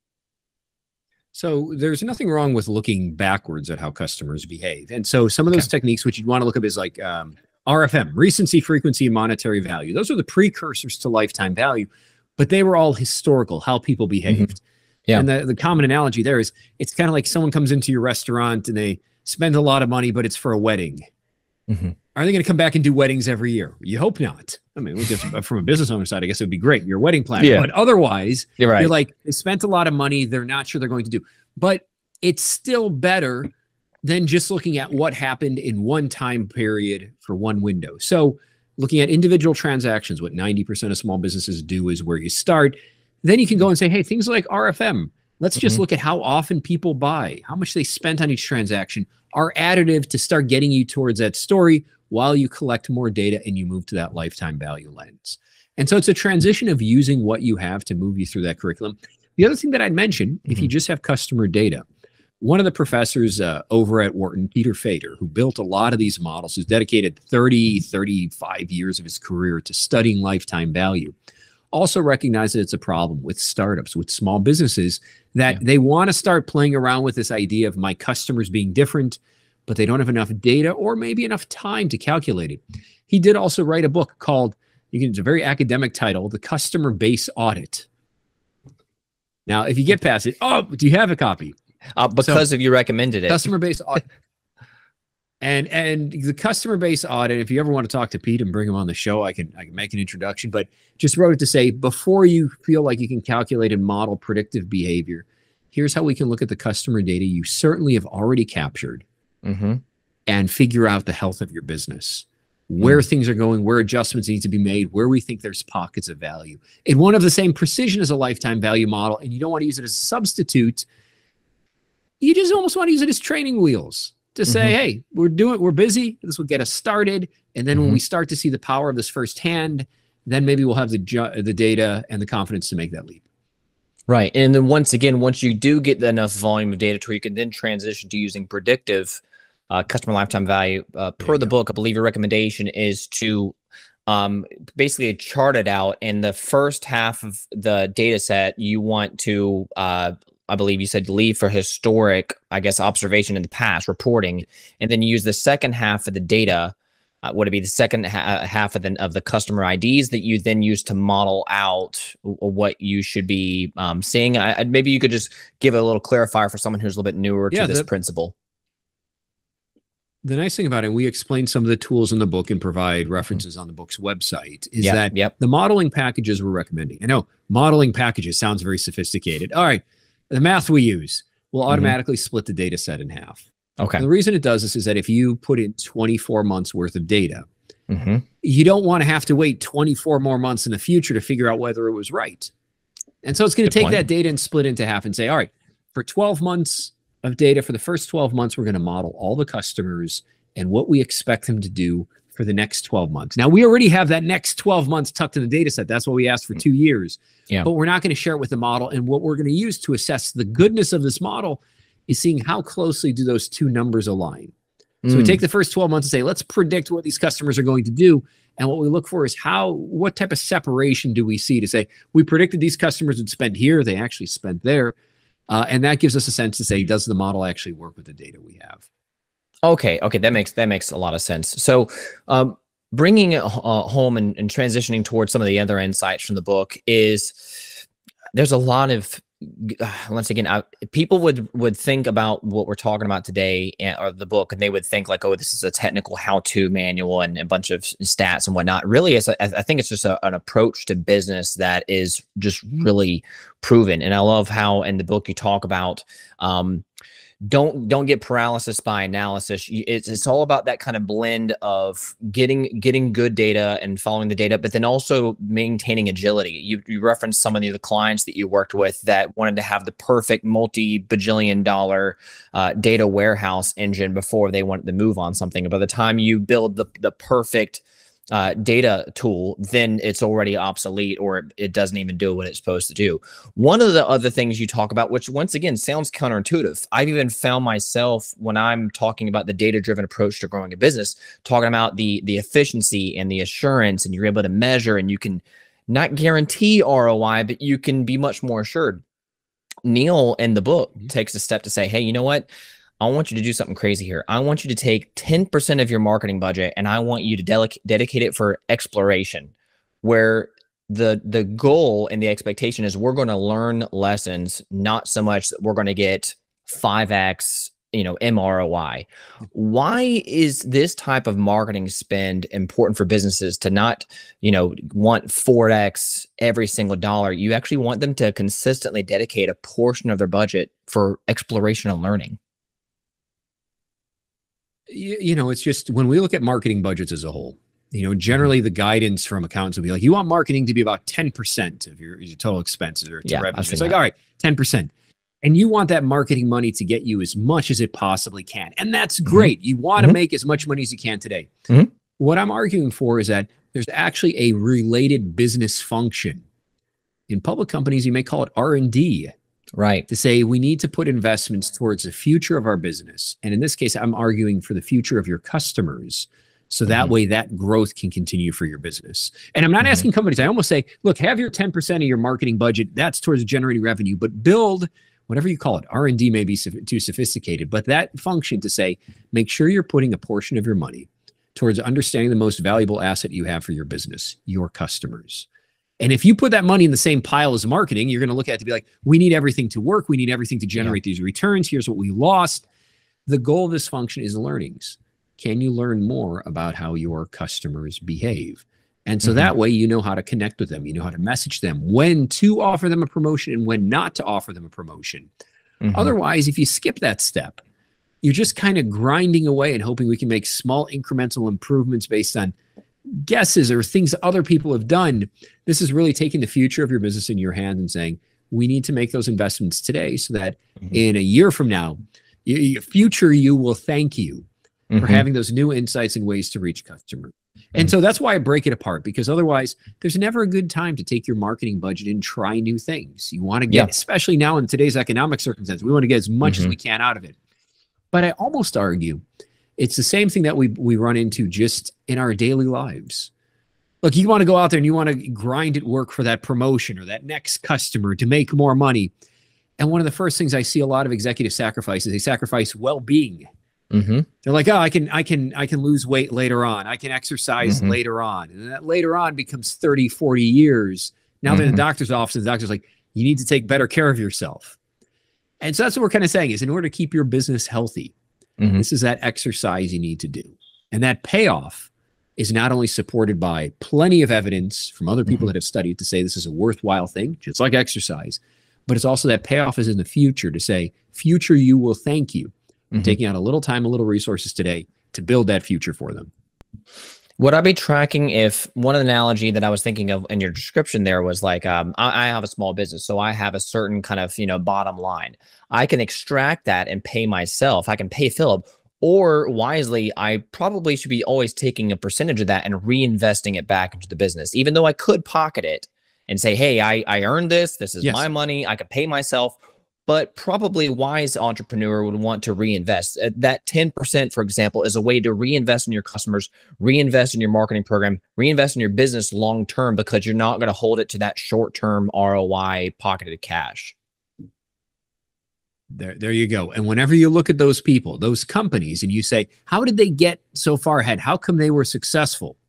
So there's nothing wrong with looking backwards at how customers behave. And so some of those okay. techniques which you'd want to look at is like um, RFM, recency, frequency, monetary value. Those are the precursors to lifetime value, but they were all historical, how people mm-hmm. behaved. Mm-hmm. Yeah. And the, the common analogy there is it's kind of like someone comes into your restaurant and they spend a lot of money, but it's for a wedding. Mm-hmm. Are they going to come back and do weddings every year? You hope not. I mean, just from a business owner side, I guess it would be great. Your wedding plan. Yeah. But otherwise, you're, right. you're like, they spent a lot of money. They're not sure they're going to do. But it's still better than just looking at what happened in one time period for one window. So, looking at individual transactions, what 90% of small businesses do is where you start. Then you can go and say, hey, things like RFM, let's just mm-hmm. look at how often people buy, how much they spent on each transaction are additive to start getting you towards that story while you collect more data and you move to that lifetime value lens. And so it's a transition of using what you have to move you through that curriculum. The other thing that I'd mention, mm-hmm. if you mm-hmm. just have customer data, one of the professors uh, over at Wharton, Peter Fader, who built a lot of these models, who's dedicated 30, 35 years of his career to studying lifetime value, also recognized that it's a problem with startups, with small businesses, that yeah. they want to start playing around with this idea of my customers being different, but they don't have enough data or maybe enough time to calculate it. He did also write a book called, you can, it's a very academic title, The Customer Base Audit. Now, if you get past it, oh, do you have a copy? Uh, because so, of you recommended it. Customer base audit. and and the customer base audit. If you ever want to talk to Pete and bring him on the show, I can I can make an introduction. But just wrote it to say before you feel like you can calculate and model predictive behavior, here's how we can look at the customer data you certainly have already captured, mm-hmm. and figure out the health of your business. where mm. things are going, where adjustments need to be made, where we think there's pockets of value. In one of the same precision as a lifetime value model, and you don't want to use it as a substitute. You just almost want to use it as training wheels to say, mm-hmm. hey, we're doing, we're busy. This will get us started. And then mm-hmm. when we start to see the power of this firsthand, then maybe we'll have the ju- the data and the confidence to make that leap. Right. And then once again, once you do get enough volume of data to where you can then transition to using predictive uh, customer lifetime value, uh, per the book, I believe your recommendation is to um, basically chart it out. In the first half of the data set, you want to, uh, I believe you said, leave for historic, I guess, observation in the past, reporting, and then use the second half of the data uh, would it be the second ha- uh, half of the of the customer IDs that you then use to model out what you should be um, seeing? I, maybe you could just give a little clarifier for someone who's a little bit newer yeah, to this the, principle. The nice thing about it, we explain some of the tools in the book and provide mm-hmm. references mm-hmm. on the book's website. Is yep, that yep. the modeling packages we're recommending? I know modeling packages sounds very sophisticated. All right, the math we use will mm-hmm. automatically mm-hmm. split the data set in half. Okay. And the reason it does this is that if you put in 24 months worth of data, mm-hmm. you don't want to have to wait 24 more months in the future to figure out whether it was right. And so it's going to take point. that data and split into half and say, all right, for 12 months of data, for the first 12 months, we're going to model all the customers and what we expect them to do for the next 12 months. Now, we already have that next 12 months tucked in the data set. That's what we asked for two years. Yeah. But we're not going to share it with the model. And what we're going to use to assess the goodness of this model is seeing how closely do those two numbers align. So we hmm. take the first 12 months and say, let's predict what these customers are going to do. And what we look for is how, what type of separation do we see to say, we predicted these customers would spend here, they actually spent there. Uh, and that gives us a sense to say, does the model actually work with the data we have? Okay, okay, that makes that makes a lot of sense. So, um, bringing it uh, home and, and transitioning towards some of the other insights from the book is there's a lot of once again, I, people would would think about what we're talking about today and, or the book, and they would think like, "Oh, this is a technical how-to manual and a bunch of stats and whatnot." Really, it's a, I think it's just a, an approach to business that is just really proven. And I love how in the book you talk about um, don't don't get paralysis by analysis. It's, it's all about that kind of blend of getting getting good data and following the data but then also maintaining agility. You, you referenced some of the, clients that you worked with that wanted to have the perfect multi bajillion dollar uh, data warehouse engine before they wanted to move on something. By the time you build the, the perfect uh, data tool, then it's already obsolete or it doesn't even do what it's supposed to do. One of the other things you talk about, which once again sounds counterintuitive, I've even found myself when I'm talking about the data driven approach to growing a business, talking about the the efficiency and the assurance, and you're able to measure and you can not guarantee ROI, but you can be much more assured. Neil in the book mm-hmm. takes a step to say, hey, you know what? I want you to do something crazy here. I want you to take 10% of your marketing budget and I want you to dedicate it for exploration, where the the goal and the expectation is we're going to learn lessons, not so much that we're going to get 5x, you know, MROI. Why is this type of marketing spend important for businesses to not, you know, want 4x every single dollar? You actually want them to consistently dedicate a portion of their budget for exploration and learning you, you know, it's just when we look at marketing budgets as a whole, you know, generally the guidance from accountants will be like, you want marketing to be about 10% of your, your total expenses or yeah, revenue. It's like, that. all right, 10%. And you want that marketing money to get you as much as it possibly can. And that's mm-hmm. great. Mm-hmm. You want to mm-hmm. make as much money as you can today. Mm-hmm. What I'm arguing for is that there's actually a related business function. In public companies, you may call it R&D right. to say we need to put investments towards the future of our business. And in this case i'm arguing for the future of your customers so that mm-hmm. way that growth can continue for your business. And i'm not mm-hmm. asking companies i almost say look have your 10% of your marketing budget that's towards generating revenue but build whatever you call it. R&d may be too sophisticated but that function to say make sure you're putting a portion of your money towards understanding the most valuable asset you have for your business your customers and if you put that money in the same pile as marketing, you're going to look at it to be like, we need everything to work. We need everything to generate yeah. these returns. Here's what we lost. The goal of this function is learnings. Can you learn more about how your customers behave? And so mm-hmm. that way you know how to connect with them. You know how to message them, when to offer them a promotion and when not to offer them a promotion. Mm-hmm. Otherwise, if you skip that step, you're just kind of grinding away and hoping we can make small incremental improvements based on guesses or things other people have done. This is really taking the future of your business in your hands and saying, we need to make those investments today so that mm-hmm. in a year from now, your future you will thank you mm-hmm. for having those new insights and ways to reach customers. And mm-hmm. so that's why I break it apart because otherwise, there's never a good time to take your marketing budget and try new things. You want to get, yeah. especially now in today's economic circumstances, we want to get as much as mm-hmm. we can out of it. But I almost argue it's the same thing that we we run into just in our daily lives. Look, you want to go out there and you want to grind at work for that promotion or that next customer to make more money. And one of the first things I see a lot of executive sacrifices, they sacrifice well-being. Mm-hmm. They're like, oh, I can, I can, I can lose weight later on. I can exercise mm-hmm. later on. And that later on becomes 30, 40 years. Now mm-hmm. they're in the doctor's office, and the doctor's like, you need to take better care of yourself. And so that's what we're kind of saying is in order to keep your business healthy, mm-hmm. this is that exercise you need to do. And that payoff is not only supported by plenty of evidence from other people mm-hmm. that have studied to say this is a worthwhile thing, just like exercise, but it's also that payoff is in the future to say, future you will thank you. Mm-hmm. Taking out a little time, a little resources today to build that future for them. Would I be tracking if one of the analogy that I was thinking of in your description there was like, um, I, I, have a small business, so I have a certain kind of, you know, bottom line. I can extract that and pay myself. I can pay Phillip, or wisely, I probably should be always taking a percentage of that and reinvesting it back into the business, even though I could pocket it and say, hey, I, I earned this. This is yes. my money. I could pay myself but probably wise entrepreneur would want to reinvest. Uh, that 10%, for example, is a way to reinvest in your customers, reinvest in your marketing program, reinvest in your business long term because you're not going to hold it to that short term ROI pocketed cash. There, there you go. And whenever you look at those people, those companies, and you say, how did they get so far ahead? How come they were successful?